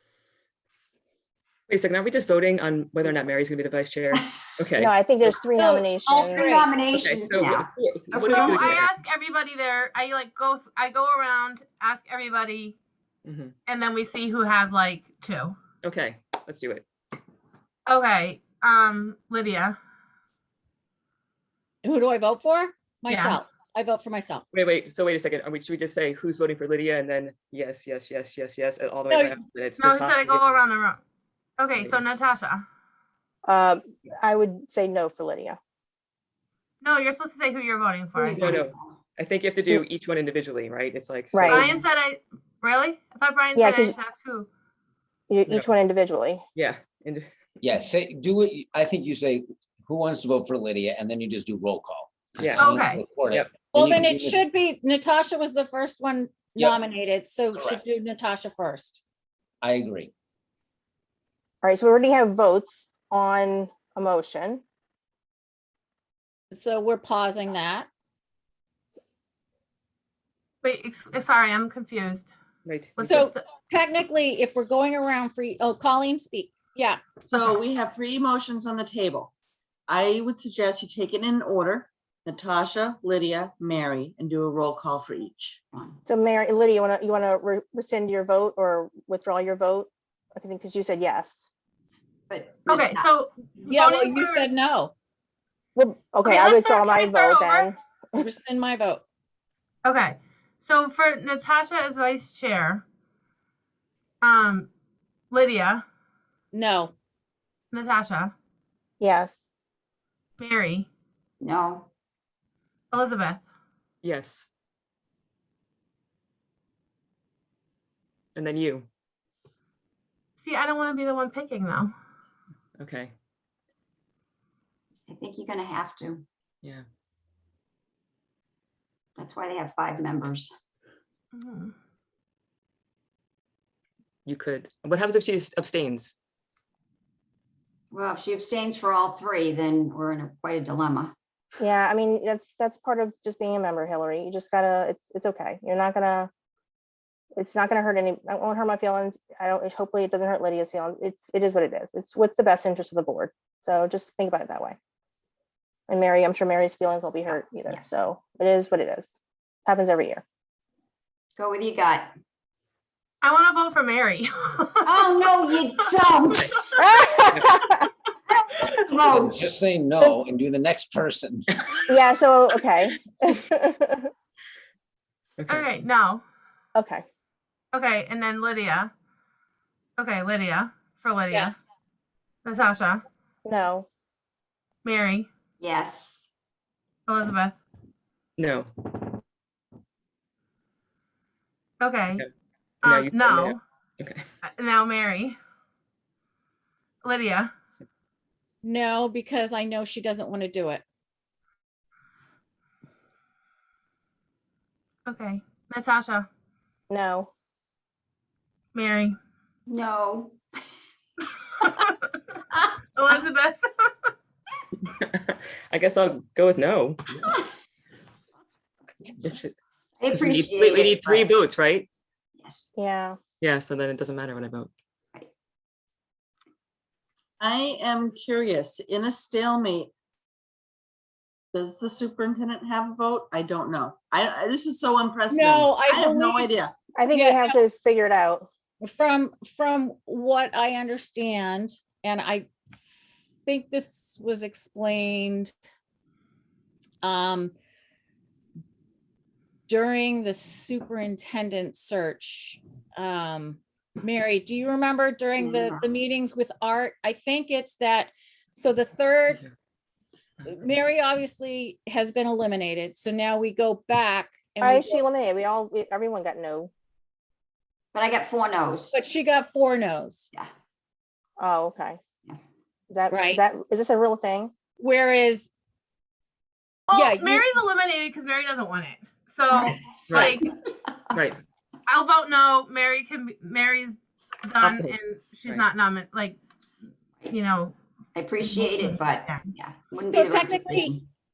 Wait a second, are we just voting on whether or not Mary's gonna be the vice chair? Okay. no, I think there's three So, all nominations. three Okay, nominations so now. what- Okay. what So do we do I here? ask everybody there. I like go. th- I go around, ask everybody, Mhm. and then we see who has like two. Okay, let's do it. Okay. Um, Lydia. Who do I vote for? Myself. I vote for myself. Wait, wait, so wait a second, are we, should we just say who's voting for Lydia and then yes, yes, yes, yes, yes, and all the way No, around? and it's No, he said I Natasha go again? around the room. Okay, so Natasha. Um, I would say no for Lydia. No, you're supposed to say who you're voting for. I No, think. no, I think you have to do each one individually, right? It's like. so- Right. Brian said I. Really? I thought Brian Yeah, said I 'cause- just asked who. You- e-, Each one individually. Yeah, and Yeah, say, do it, I think you say, who wants to vote for Lydia? And then you just do roll call. yeah, Oh. And you Okay. record it. Yep. Well, you then can it do the- should be Natasha was the first one Yep. nominated, so should Correct. do Natasha first. I agree. All right, so we already have votes on a motion. So we're pausing that. Wait, ex- eh, sorry, I'm confused. right. What's So- this? th- Technically, if we're going around for, oh, Colleen speak. Yeah, So we have three motions on the table. I would suggest you take it in order, Natasha, Lydia, Mary, and do a roll call for each one. So Mary, Lydia, you wanna, you wanna re- rescind your vote or withdraw your vote? I think, because you said yes. But Okay, so yeah, well, voting you for- said no, Well, okay, Okay, I let's withdraw start- can my we start vote over? then. rescind my vote. Okay, so for Natasha as vice chair, um, Lydia, No, Natasha, Yes, Mary, No, Elizabeth, Yes. And then you, See, I don't want to be the one picking though. okay, I think you're gonna have to. yeah. That's why they have five members. Mhm. You could, what happens if she abstains? Well, if she abstains for all three, then we're in a- quite a dilemma. yeah, I mean, that's, that's part of just being a member, Hillary. You just gotta, it's, it's okay. You're not gonna, it's not gonna hurt any, I won't hurt my feelings. I don't, hopefully it doesn't hurt Lydia's feelings. It's, it is what it is. It's what's the best interest of the board. So just think about it that way. And Mary, I'm sure Mary's feelings won't be hurt either. yeah. So it is what it is. Happens every year. Go with your gut. I want to vote for Mary. Oh, no, you don't. Oh. Then Vote. Just say no and do the next person. Yeah, so, okay. Okay, okay, no. Okay, Okay, and then Lydia. Okay, Lydia for Lydia. yes, Natasha, no, Mary, Yes. Elizabeth. no, Okay. Okay, now Um, you- no. okay. Uh, Now Mary. Lydia. no, because I know she doesn't want to do it. Okay. Natasha. no. Mary. No. Elizabeth. I guess I'll go with no. If she- I 'cause we need- appreciate wait, it. We need three but- votes, right? Yes. Yeah, Yeah, so then it doesn't matter when I vote. I am curious, in a stalemate, does the superintendent have a vote? I don't know. I, I- this is so unprecedented. No, I have no believe- idea. I think we Yeah, have to figure it out. From, from what I understand, and I think this was explained um, during the superintendent search. Um, Mary, do you remember during the, the meetings with Art? I think it's that, so the third Mary obviously has been eliminated, so now we go back. and we I, go- she eliminated, we all, we- everyone got no. But I got four no's. But she got four no's, Yeah. Oh, okay. Yeah. Is that, Right. is that, is this a real thing? whereas, Oh, Yeah, you- Mary's eliminated because Mary doesn't want it. So Oh. Right, like Ah. right. I'll vote no. Mary can be, Mary's done Okay. and she's Right. not nominated. Like you know, I appreciate it, but Yeah. yeah. wouldn't So be the right technically- decision.